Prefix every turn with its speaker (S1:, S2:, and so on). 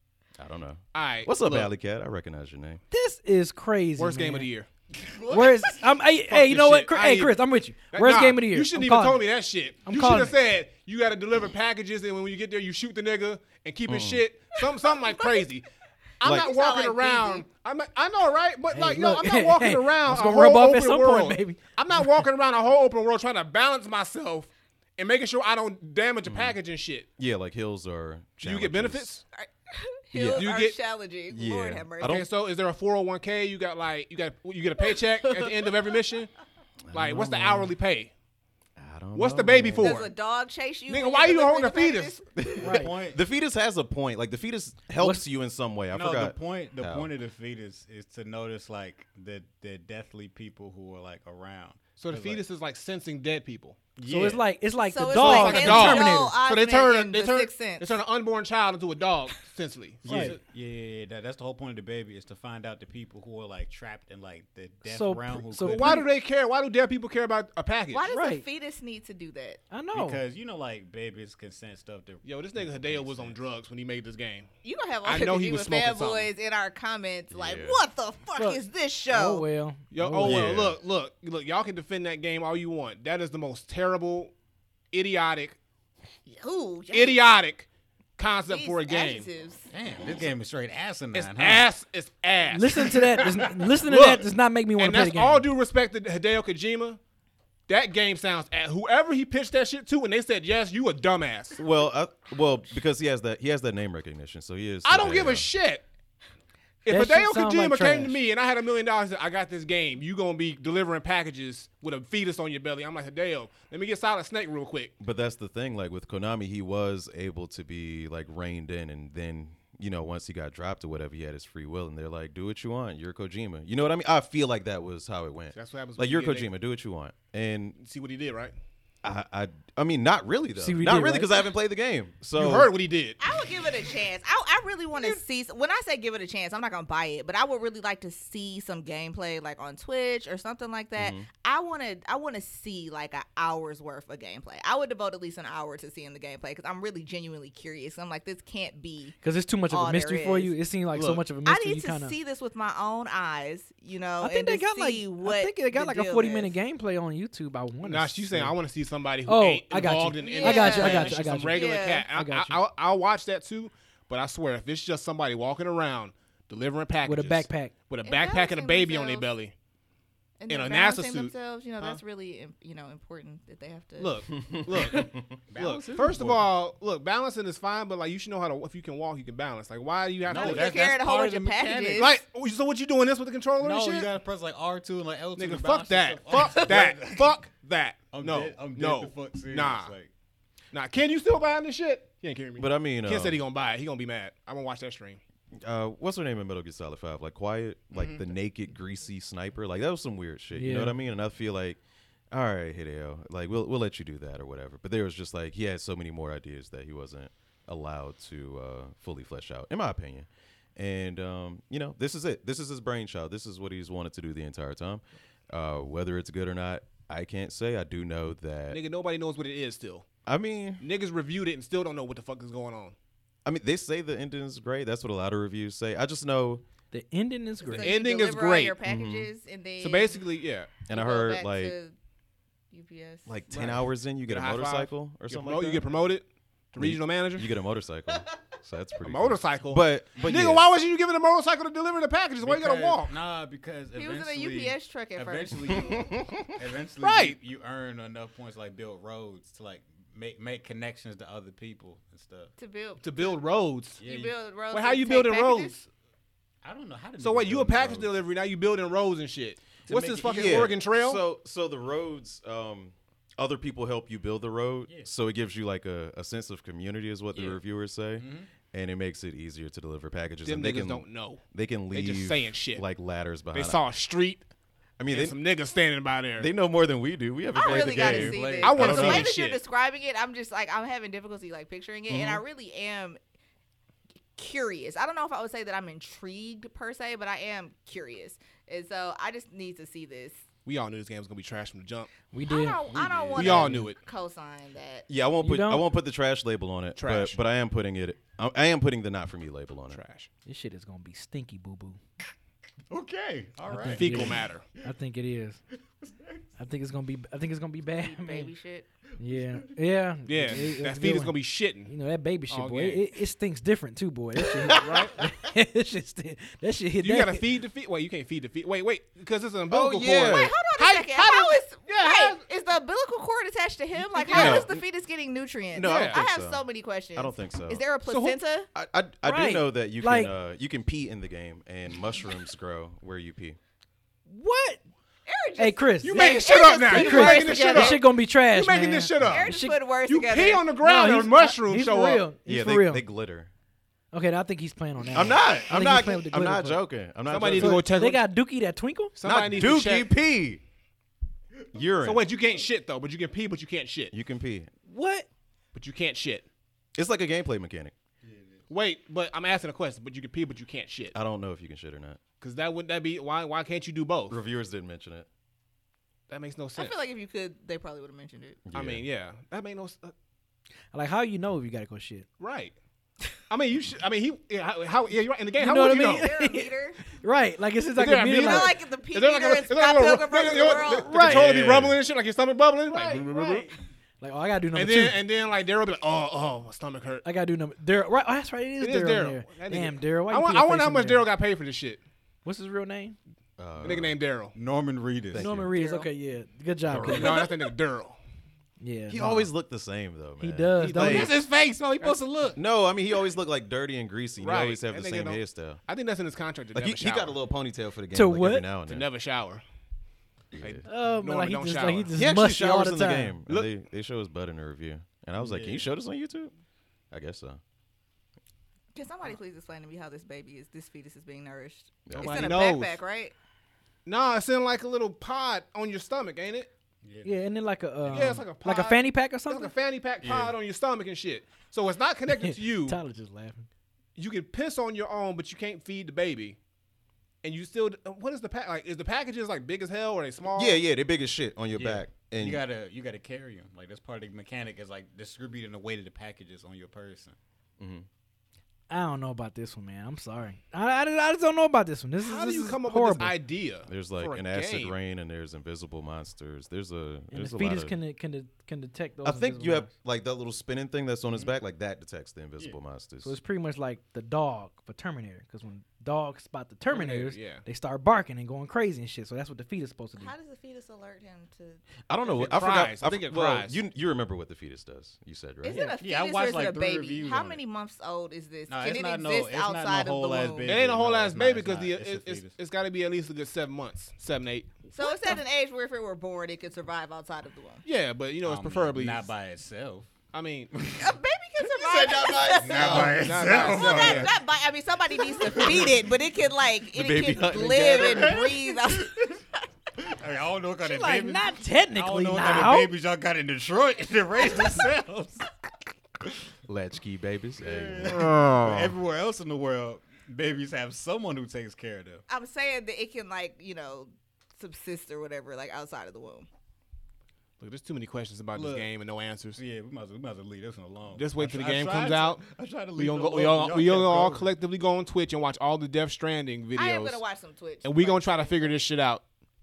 S1: I don't know.
S2: All right.
S1: What's up,
S2: look,
S1: Alley Cat? I recognize your name.
S3: This is crazy.
S2: Worst game
S3: man.
S2: of the year.
S3: Where's I'm? Hey, hey, you
S2: this
S3: know what?
S2: shit.
S3: Chris-
S2: I
S3: Hey,
S2: ain't-
S3: Chris, I'm with you. Worst
S2: Nah,
S3: game of the year.
S2: You shouldn't
S3: I'm
S2: even
S3: calling
S2: told
S3: it.
S2: me that shit.
S3: I'm
S2: you should
S3: calling
S2: have
S3: it.
S2: said you got to deliver packages, and when you get there, you shoot the nigga and keep his shit. Some something like crazy. I'm
S1: Like-
S2: not
S1: It's
S4: not
S2: walking
S4: like
S2: around.
S4: easy.
S2: I'm not, I know, right? But
S3: Hey,
S2: like, yo,
S3: look,
S2: I'm not walking
S3: hey,
S2: around
S3: it's
S2: a
S3: gonna
S2: whole
S3: rub off
S2: open
S3: at some point,
S2: world.
S3: baby.
S2: I'm not walking around a whole open world trying to balance myself and making sure I don't damage a package and shit.
S1: Yeah, like hills are.
S2: Do you get
S1: challenges.
S2: benefits?
S4: Hills
S2: You
S4: are
S2: get-
S4: challenging.
S1: Yeah.
S4: Lord have mercy.
S1: I don't-
S2: Okay, so is there a 401k? You got like you got you get a paycheck at the end of every mission. Like, what's the hourly pay?
S1: I don't
S2: What's
S1: know,
S2: the baby
S1: man.
S2: for?
S4: Does a dog chase you?
S2: Nigga,
S4: when
S2: why you
S4: delivering
S2: holding a
S4: the packages?
S2: fetus?
S3: Right.
S1: The fetus has a point. Like the fetus helps you in some way. I
S5: no,
S1: forgot.
S5: the point the
S1: how.
S5: point of the fetus is to notice like the the deathly people who are like around.
S2: So the
S5: 'Cause, like,
S2: fetus is like sensing dead people.
S3: So it's
S5: yeah.
S3: like it's like Oh,
S4: So
S3: the
S4: it's
S3: dog,
S2: like
S3: in
S2: a dog.
S3: Terminator.
S4: Joel Osment
S2: so they turn
S4: in
S2: they
S4: The
S2: turn
S4: Sixth Sense.
S2: they turn an unborn child into a dog essentially. So
S5: Yeah,
S2: it's-
S5: yeah, yeah, yeah. That, that's the whole point of the baby is to find out the people who are like trapped in like the death
S3: So
S5: realm.
S3: pr-
S5: Who
S3: so
S5: couldn't-
S2: Why do they care? Why do dead people care about a package?
S4: Why does the
S3: Right.
S4: fetus need to do that?
S3: I know.
S5: Because you know, like babies consent stuff. To,
S2: Yo, this nigga Hideo was on drugs when he made this game.
S4: You gonna have all
S2: I
S4: the
S2: know he
S4: Kojima
S2: was smoking
S4: fanboys in our comments like,
S1: Yeah.
S4: "What the fuck
S3: Look.
S4: is
S3: oh
S4: this show?"
S3: well.
S2: Yo, oh, well,
S1: yeah.
S2: look, look, look. Y'all can defend that game all you want. That is the most terrible, idiotic,
S4: Who? Y'all-
S2: idiotic concept
S4: these
S2: for a game.
S4: adjectives.
S5: damn, this game is straight asinine.
S2: It's
S5: huh?
S2: ass. It's ass.
S3: Listen to that. does- Listen to
S2: Look,
S3: that does not make me want
S2: and
S3: to play the
S2: that's
S3: game.
S2: all due respect to Hideo Kojima. That game sounds. Ass. Whoever he pitched that shit to, and they said yes, you a dumbass.
S1: Well, I, well, because he has that he has that name recognition, so he is.
S2: I don't give
S1: yeah.
S2: a shit.
S3: That
S2: If
S3: shit
S2: Hideo
S3: sound
S2: Kojima
S3: like
S2: came to
S3: trash.
S2: me and I had a million dollars, and I got this game. You gonna be delivering packages with a fetus on your belly? I'm like Hideo. Let me get Solid Snake real quick.
S1: But that's the thing. Like with Konami, he was able to be like reined in, and then you know once he got dropped or whatever, he had his free will, and they're like, "Do what you want. You're Kojima." You know what I mean? I feel like that was how it went.
S2: That's what happens
S1: Like
S2: when
S1: you're
S2: you get-
S1: Kojima. do what you want, and
S2: See what he did, right?
S1: I, I, I mean, not really though.
S3: See what he
S1: not
S3: did,
S1: really
S3: right?
S1: because I haven't played the game. So
S2: You heard what he did.
S4: I would give it a chance. I, I really want to see. When I say give it a chance, I'm not gonna buy it, but I would really like to see some gameplay, like on Twitch or something like that.
S3: Mm-hmm.
S4: I want to. I want to see like an hour's worth of gameplay. I would devote at least an hour to seeing the gameplay because I'm really genuinely curious. I'm like, this can't be.
S3: Because it's too much
S4: all
S3: of a
S4: there
S3: mystery for
S4: is.
S3: you. It seemed like so
S1: Look,
S3: much of a
S4: I
S3: mystery.
S4: need
S3: you
S4: to
S3: kinda,
S4: see this with my own eyes, you know.
S3: I think
S4: and
S3: they
S4: to
S3: got like
S4: see what
S3: I think they got
S4: the
S3: like a
S4: deal
S3: forty
S4: is.
S3: minute gameplay on YouTube. I want to.
S2: Nah, she's saying I want to see somebody who
S3: Oh,
S2: ain't
S3: I got you.
S2: involved in
S4: I got you, I
S2: industry.
S4: got you,
S2: She's
S3: I got
S2: some
S3: you.
S2: regular
S4: Yeah.
S2: cat.
S3: I got you.
S2: I, will I'll watch that too, but I swear, if it's just somebody walking around delivering packages
S3: with a backpack.
S2: with a
S4: And
S2: backpack and a
S4: balancing
S2: baby on their
S4: themselves.
S2: belly.
S4: and
S2: in
S4: they're
S2: a NASA
S4: balancing
S2: suit.
S4: Themselves, you know,
S2: Huh?
S4: that's really im- you know important that they have to
S2: Look, look, look. First of all, look, balancing is fine, but like you should know how to. If you can walk, you can balance. Like, why do you have
S5: No,
S2: to?
S4: If
S5: Oh, that-
S4: you're
S5: that's
S4: carrying a whole
S5: part
S4: bunch
S5: of
S4: of
S5: the
S4: packages.
S5: mechanics.
S2: like, oh, so what you doing this with the controller and
S5: No,
S2: shit?
S5: you gotta press like R two and like L two.
S2: Nigga, fuck that. Fuck that. Fuck that.
S5: I'm
S2: no,
S5: dead- I'm dead
S2: no,
S5: the fuck serious.
S2: nah,
S5: Like,
S2: nah. Ken, you still buying this shit? He ain't hearing me.
S1: But I mean,
S2: Ken
S1: uh,
S2: said he gonna buy it. He gonna be mad. I'm gonna watch that stream.
S1: uh, what's her name in Metal Gear Solid Five? Like Quiet, like
S4: Mm-hmm.
S1: the naked, greasy sniper. Like that was some weird shit. You know
S3: Yeah.
S1: what I mean? And I feel like, all right, Hideo, like we'll we'll let you do that or whatever. But there was just like he had so many more ideas that he wasn't allowed to uh, fully flesh out, in my opinion. And um, you know, this is it. This is his brainchild. This is what he's wanted to do the entire time. Uh, whether it's good or not, I can't say. I do know that.
S2: Nigga, nobody knows what it is still.
S1: I mean,
S2: Niggas reviewed it and still don't know what the fuck is going on.
S1: I mean, they say the ending's great. That's what a lot of reviews say. I just know,
S3: The ending is
S4: So
S3: great.
S4: you
S2: Ending is
S4: deliver all your
S2: great. Mm-hmm.
S4: packages and then
S2: So basically, yeah.
S1: and I
S4: you go
S1: heard
S4: back
S1: like.
S4: to UPS.
S1: like 10
S2: Right.
S1: hours in you get
S2: Get
S1: a
S2: a high five.
S1: motorcycle or
S2: You get,
S1: something
S2: promote-
S1: like
S2: you
S1: that.
S2: get promoted to
S1: Well, you-
S2: regional manager.
S1: you get a motorcycle so that's pretty
S2: a
S1: cool.
S2: motorcycle.
S1: but but
S2: nigga,
S1: yeah.
S2: why was you giving a motorcycle to deliver the packages? Why you gotta
S5: because-
S2: walk?
S5: Nah, because
S4: he was in
S5: eventually-
S4: a UPS truck at first.
S5: eventually, you- eventually,
S2: Right.
S5: You, you earn enough points to, like build roads to like make make connections to other people and stuff.
S4: to build.
S2: To build roads.
S5: Yeah,
S4: you
S5: you-
S4: build roads.
S2: Wait, how
S4: to
S2: you
S4: take
S2: building
S4: packages?
S2: roads?
S5: I don't know how to.
S2: So what? You a package delivery now? You building roads and shit. What's
S5: make
S2: this
S5: it
S2: fucking
S1: Yeah.
S2: Oregon Trail?
S1: so so the roads um other people help you build the road
S5: Yeah.
S1: so it gives you like a, a sense of community is what the
S5: Yeah.
S1: reviewers say and it makes it easier to deliver packages
S2: Mm-hmm. Them
S1: and they
S2: niggas
S1: can
S2: don't know.
S1: they can
S2: They
S1: leave
S2: just saying shit.
S1: like ladders
S2: They
S1: behind
S2: saw a street
S1: I mean
S2: and
S1: they,
S2: some niggas standing by there.
S1: they know more than we do we haven't
S4: I
S1: played
S4: really
S1: the
S4: gotta
S1: game
S4: see
S5: Like,
S4: this.
S2: I wanna
S4: the
S2: see this
S4: way that you're
S2: shit. Mm-hmm.
S4: describing it, I'm just like I'm having difficulty like picturing it, and I really am curious. I don't know if I would say that I'm intrigued per se, but I am curious, and so I just need to see this.
S2: we all knew this game was gonna be trash from the jump.
S3: We did.
S4: I don't. I don't want.
S2: We all knew it.
S4: Co-sign that.
S1: yeah I won't
S3: You
S1: put I
S3: don't?
S1: won't put the trash label on it
S2: Trash.
S1: but but I am putting it I, I am putting the not for me label on it
S2: Trash.
S3: This shit is gonna be stinky, boo boo.
S5: Okay, all right.
S2: Fecal
S3: Yeah.
S2: matter.
S3: I think it is. I think it's gonna be. I think it's gonna be bad,
S4: Baby
S3: man.
S4: shit.
S3: Yeah, yeah,
S2: Yeah,
S3: It-
S2: that
S3: it's a
S2: feed
S3: good
S2: is gonna
S3: one.
S2: be shitting.
S3: You know that baby shit,
S2: all
S3: boy.
S2: game.
S3: It, it stinks different too, boy. That shit, right? that shit, stink- that shit hit.
S2: You
S3: that
S2: gotta
S3: hit-
S2: feed the feed. Wait, you can't feed the feed. Wait, wait, because it's an umbilical
S1: yeah.
S2: cord.
S1: Wait,
S4: Wait, hold on a
S2: How-
S4: second.
S2: how
S4: how
S2: does-
S4: is
S2: yeah,
S4: wait, is the umbilical cord attached to him? Like,
S1: Yeah.
S4: how is the fetus getting nutrients?
S1: No, I don't
S4: I
S1: think
S4: have
S1: so.
S4: so. many questions.
S1: I don't think so
S4: Is there a
S2: who-
S4: placenta?
S1: I, I, I do
S3: Right.
S1: know that you
S3: Like-
S1: can uh, you can pee in the game and mushrooms grow where you pee.
S3: what?
S4: Eric
S3: Hey,
S4: just-
S3: Chris.
S2: You
S3: that-
S2: making shit up now.
S4: Hey,
S2: You
S3: Chris,
S2: making this shit
S3: This shit
S2: up.
S3: gonna be trash.
S2: You making
S3: man.
S2: this shit up.
S4: Eric just put words
S2: You
S4: together.
S2: pee on the
S3: No,
S2: ground
S3: he's-
S2: and mushrooms
S3: he's
S2: show
S3: for real.
S2: up.
S3: He's
S1: yeah,
S3: for
S1: they,
S3: real.
S1: they glitter.
S3: okay, I think he's playing on that.
S1: I'm
S3: one.
S1: not.
S3: I
S1: I'm
S3: think he's
S1: not.
S3: playing with the
S1: I'm
S3: glitter
S1: not
S3: part.
S1: joking. I'm not.
S2: Somebody
S1: joking.
S2: go check
S3: They
S2: what-
S3: got Dookie that twinkle.
S2: Somebody
S1: not
S2: needs to
S1: Dookie
S2: check.
S1: pee. Urine.
S2: So wait, you can't shit though, but you can pee, but you can't shit.
S1: you can pee.
S3: What?
S2: But you can't shit.
S1: It's like a gameplay mechanic.
S2: Wait, but I'm asking a question. But you can pee, but you can't shit.
S1: I don't know if you can shit or not.
S2: Because that wouldn't that be why? Why can't you do both?
S1: Reviewers didn't mention it.
S2: That makes no
S4: I
S2: sense.
S4: feel like if you could, they probably would have mentioned it.
S2: I
S1: Yeah.
S2: mean, yeah, that made no s- uh,
S3: Like how you know if you gotta go shit?
S2: right. I mean, you should. I mean, he. yeah, How? how yeah, you're right. In the game,
S3: You
S2: how
S3: know
S2: would
S3: what I
S5: Oh.
S2: you
S3: mean?
S2: know?
S4: They're a meter.
S3: Right. Like it's just like
S2: there
S3: a
S2: a
S3: meter,
S2: meter?
S4: You know,
S3: like-
S4: like the pee
S2: Is there
S4: meter
S2: like
S4: and
S2: a, is there like a
S4: Scott
S2: little,
S4: Pilgrim versus the
S2: you know, the,
S4: world.
S2: the controller be
S1: Yeah.
S2: rumbling and shit, like your stomach bubbling, like,
S3: Right, right. Like oh, I gotta do number
S2: and
S3: two.
S2: then and then like Daryl be like, oh, oh, my stomach hurt.
S3: I gotta do number Daryl. Right, oh, that's right. It
S2: It
S3: is
S2: is
S3: Daryl.
S2: Daryl.
S3: in there.
S2: That nigga-
S3: Damn, Daryl. Why
S2: I,
S3: you
S2: want,
S3: put your
S2: I wonder
S3: face
S2: how
S3: in
S2: much
S3: there?
S2: Daryl got paid for this shit.
S3: What's his real name?
S1: Uh,
S2: The nigga named Daryl.
S5: Norman Reedus.
S3: Norman Reedus.
S4: Daryl.
S3: Okay, yeah. Good job.
S1: Daryl.
S3: Kevin.
S2: no, that's the nigga Daryl.
S3: Yeah.
S1: He
S3: no.
S1: always looked the same though. Man.
S3: He does, don't
S1: like-
S3: he?
S2: That's his face. How he supposed to look?
S1: No, I mean he always looked like dirty and greasy. He
S2: Right.
S1: always have
S2: That
S1: the
S2: nigga
S1: same
S2: don't-
S1: hairstyle.
S2: I think that's in his contract. To
S1: Like he,
S2: never
S1: he
S2: shower.
S1: got a little ponytail for the game.
S3: To
S1: like,
S3: what?
S1: Every now and
S2: to
S1: then.
S2: never shower. Like,
S3: Oh man, like he
S2: don't
S3: just like he
S2: shower.
S3: just
S1: He actually
S3: mushy all
S1: showers
S3: the
S1: in the
S3: time.
S1: game. and They, they show his butt in a review. And I was like, can you show this on YouTube? I guess so.
S4: Can somebody please explain to me how this baby is, this fetus is being nourished?
S2: Nobody
S4: it's in a
S2: knows.
S4: backpack, right?
S2: nah, it's in like a little pod on your stomach, ain't it?
S3: Yeah, and then like a um,
S2: Yeah, it's like a pod.
S3: fanny pack or
S2: It's like
S3: something.
S2: a fanny pack pod on your stomach and shit. So it's not connected to you.
S3: Tyler just laughing.
S2: You can piss on your own, but you can't feed the baby. And you still, what is the pack? Like, is the packages like big as hell or are they small?
S1: Yeah, yeah, they big as shit on your
S5: Yeah.
S1: back. And
S5: you gotta you gotta carry them. Like that's part of the mechanic is like distributing the weight of the packages on your person.
S3: I don't know about this one, man. I'm sorry. I, I, I just don't know about this one. This is
S2: How do
S3: this
S2: you
S3: is
S2: come up
S3: horrible.
S2: with this idea?
S1: there's like
S2: for a
S1: an acid
S2: game?
S1: rain, and there's invisible monsters. There's a
S3: And
S1: there's
S3: the
S1: a lot
S3: fetus
S1: of-
S3: can can can detect those.
S1: I think you
S3: invisible
S1: have
S3: lines.
S1: like that little spinning
S2: Mm-hmm.
S1: thing that's on his back, like that detects the invisible monsters.
S3: So it's pretty much like the dog for Terminator, because when dog spot the Terminators,
S2: yeah.
S3: they start barking and going crazy and shit. So that's what the feet is supposed to do.
S4: How does the fetus alert him to?
S1: I don't know. What,
S2: It
S1: I forgot.
S2: cries. I think it
S1: well,
S2: cries.
S1: You you remember what the fetus does? You said right.
S4: Is it a fetus
S5: Yeah, I
S4: or
S5: watched,
S4: is
S5: like,
S4: it a
S5: three
S4: baby?
S5: reviews
S4: How
S5: on it.
S4: many months old is this?
S5: No,
S4: Can
S5: it's
S4: it
S5: not no-
S4: exist
S5: it's not no
S4: outside of
S5: whole
S4: the
S5: ass
S4: womb?
S2: It
S5: baby.
S2: ain't a whole
S5: No,
S2: ass
S5: it's not,
S2: baby
S5: it's
S2: because
S5: not.
S2: the
S5: It's a
S2: it, it's,
S5: fetus.
S2: it's got to be at least a good seven months, seven eight.
S4: So it's at an age where if it were born, it could survive outside of the womb.
S2: Yeah, but you know it's
S5: Um,
S2: preferably.
S5: not by itself.
S2: I mean,
S4: A baby can survive.
S5: Not by
S2: not
S5: itself.
S4: Well, not, not by, I mean, somebody needs to feed it, but it can like it
S1: baby
S4: can
S1: hunting
S4: live and breathe.
S5: I, mean, I don't know what kind of
S3: Like
S5: babies.
S3: not
S5: I don't
S3: technically
S5: know what kind
S3: now.
S5: of babies y'all got in Detroit that raised themselves.
S1: Latchkey babies. Hey,
S5: Everywhere else in the world, babies have someone who takes care of them.
S4: I'm saying that it can like you know subsist or whatever, like outside of the womb.
S2: look, there's too many questions about
S5: Look.
S2: this game and no answers.
S5: Yeah, we might as well, we might as well leave this one alone.
S2: Just wait till the
S5: I
S2: game
S5: tried
S2: comes
S5: to-
S2: out.
S5: I tried to leave
S2: We gonna
S5: it
S2: go. We
S5: alone,
S2: all
S5: y'all
S2: we
S5: kept
S2: gonna all
S5: going.
S2: collectively go on Twitch and watch all the Death Stranding videos.
S4: I am gonna watch some Twitch,
S2: and we
S4: like,
S2: gonna try to figure this shit out,